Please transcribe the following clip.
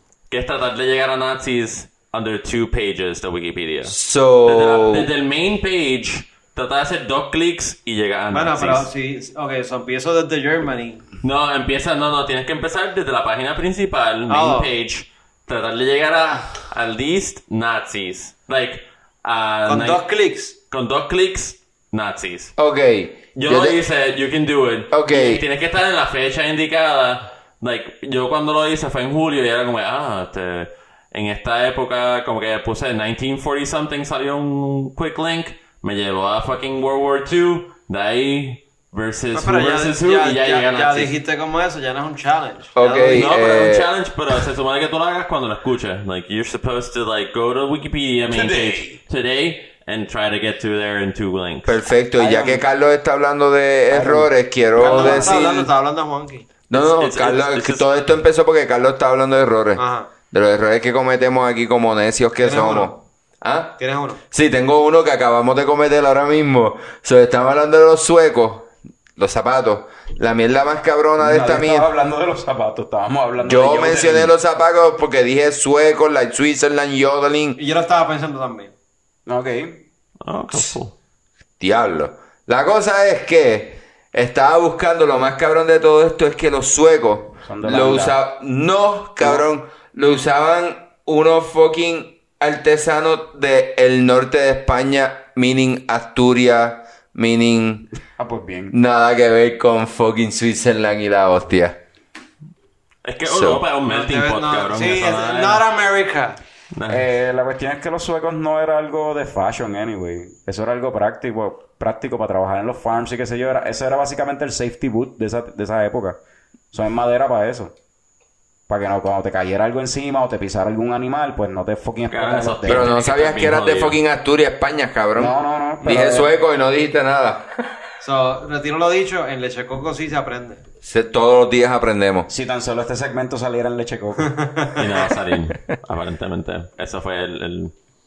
que es tratar de llegar a nazis under two pages de Wikipedia. Desde, la- Oh. So. desde el main page, trata de hacer dos clics y llegar a Bueno, nazis. pero sí. Ok, so empiezo desde Germany. No, empieza, no, no, tienes que empezar desde la página principal, main Oh. page, tratar de llegar a, a least nazis. Like, a Con ni- dos clics. con dos clics, nazis. Ok. Yo, Yo lo te- hice, you can do it. Ok. Y tienes que estar en la fecha indicada. Like, yo cuando lo hice fue en julio y era como, ah, este, en esta época, como que puse 1940 something, salió un quick link, me llevó a fucking World War II, de ahí, versus, No, pero who ya, versus who, ya, y ya, ya- llegan ya a dijiste como eso, ya no es un challenge. Ok. No, pero es eh, un challenge, pero se supone que tú lo hagas cuando lo escuches. Like, you're supposed to, like, go to Wikipedia main Today. page today and try to get to there in two links. Perfecto, y ya que Carlos está hablando de errores, quiero No, no, no, decir. estaba hablando, estaba hablando Juanqui. No, no, It's- it's- Carlos, it's- it's- todo esto empezó porque Carlos está hablando de errores. Ajá. De los errores que cometemos aquí como necios que Tienes somos. uno. ¿Ah? Tienes uno. Sí, tengo uno que acabamos de cometer ahora mismo. Se estamos hablando de los suecos, los zapatos. La mierda más cabrona de Nadie esta estaba mierda. hablando de los zapatos, estábamos hablando de Yo Yodeling. mencioné los zapatos porque dije suecos, like Switzerland, yodeling. Y yo lo estaba pensando también. Ok. Oh, cool. Diablo. La cosa es que estaba buscando lo más cabrón de todo esto es que los suecos Son de la lo maldad. usaban. No, cabrón. Lo usaban unos fucking artesanos del norte de España, meaning Asturias, meaning. Ah, pues bien. Nada que ver con fucking Switzerland y la hostia. Es que So- Europa es un melting Debe- pot, no, cabrón. sí, eso es no es- not America. no. Eh, la cuestión es que los suecos no era algo de fashion, anyway. Eso era algo práctico, práctico para trabajar en los farms y qué sé yo. Era- eso era básicamente el safety boot de esa, de esa época. Son en madera para eso. Para que no, cuando te cayera algo encima o te pisara algún animal, pues no te fucking Claro, exploten esos los Pero tiene no que sabías estar que bien eras de jodido. fucking Asturias, España, cabrón. No, no, no, pero- Dije sueco y no dijiste nada. So, retiro lo dicho, en Leche Coco sí se aprende. Se- Todos los días aprendemos. Si tan solo este segmento saliera en leche coco. Y no va a salir, aparentemente. Eso fue el, el